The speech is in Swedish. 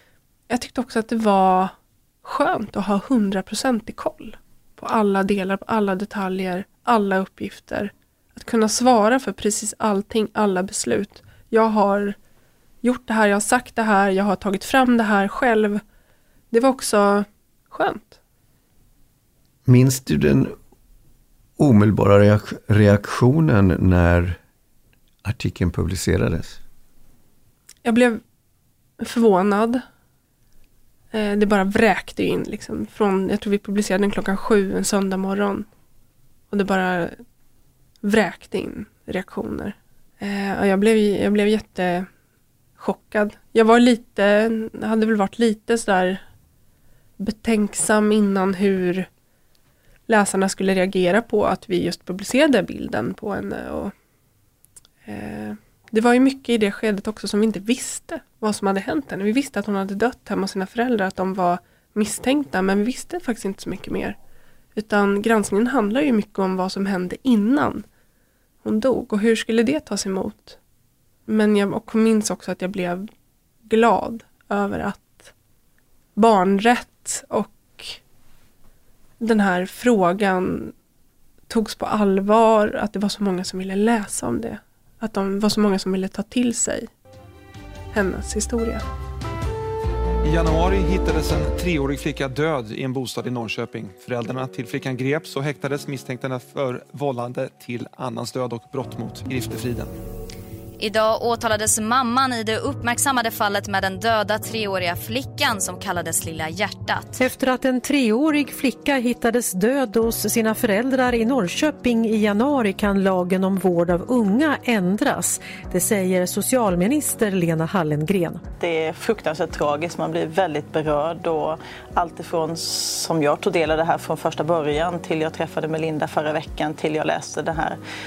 jag tyckte också att det var skönt att ha hundraprocentig koll på alla delar, på alla detaljer, alla uppgifter. Att kunna svara för precis allting, alla beslut. Jag har gjort det här, jag har sagt det här, jag har tagit fram det här själv. Det var också skönt. Minns du den omedelbara reaktionen när artikeln publicerades? Jag blev förvånad. Eh, det bara vräkte in liksom. Från, jag tror vi publicerade den klockan sju en söndag morgon. Och det bara vräkte in reaktioner. Eh, och jag blev, jag blev jättechockad. Jag var lite, hade väl varit lite sådär betänksam innan hur läsarna skulle reagera på att vi just publicerade bilden på henne. Och, eh, det var ju mycket i det skedet också som vi inte visste vad som hade hänt henne. Vi visste att hon hade dött hemma hos sina föräldrar, att de var misstänkta, men vi visste faktiskt inte så mycket mer. Utan granskningen handlar ju mycket om vad som hände innan hon dog och hur skulle det tas emot? Men jag och minns också att jag blev glad över att barnrätt och den här frågan togs på allvar, att det var så många som ville läsa om det. Att det var så många som ville ta till sig hennes historia. I januari hittades en treårig flicka död i en bostad i Norrköping. Föräldrarna till flickan greps och häktades misstänkta för vållande till annans död och brott mot griftefriden. Idag åtalades mamman i det uppmärksammade fallet med den döda treåriga flickan som kallades Lilla hjärtat. Efter att en treårig flicka hittades död hos sina föräldrar i Norrköping i januari kan lagen om vård av unga ändras. Det säger socialminister Lena Hallengren. Det är fruktansvärt tragiskt, man blir väldigt berörd och allt ifrån som jag tog del av det här från första början till jag träffade Melinda förra veckan till jag läste det här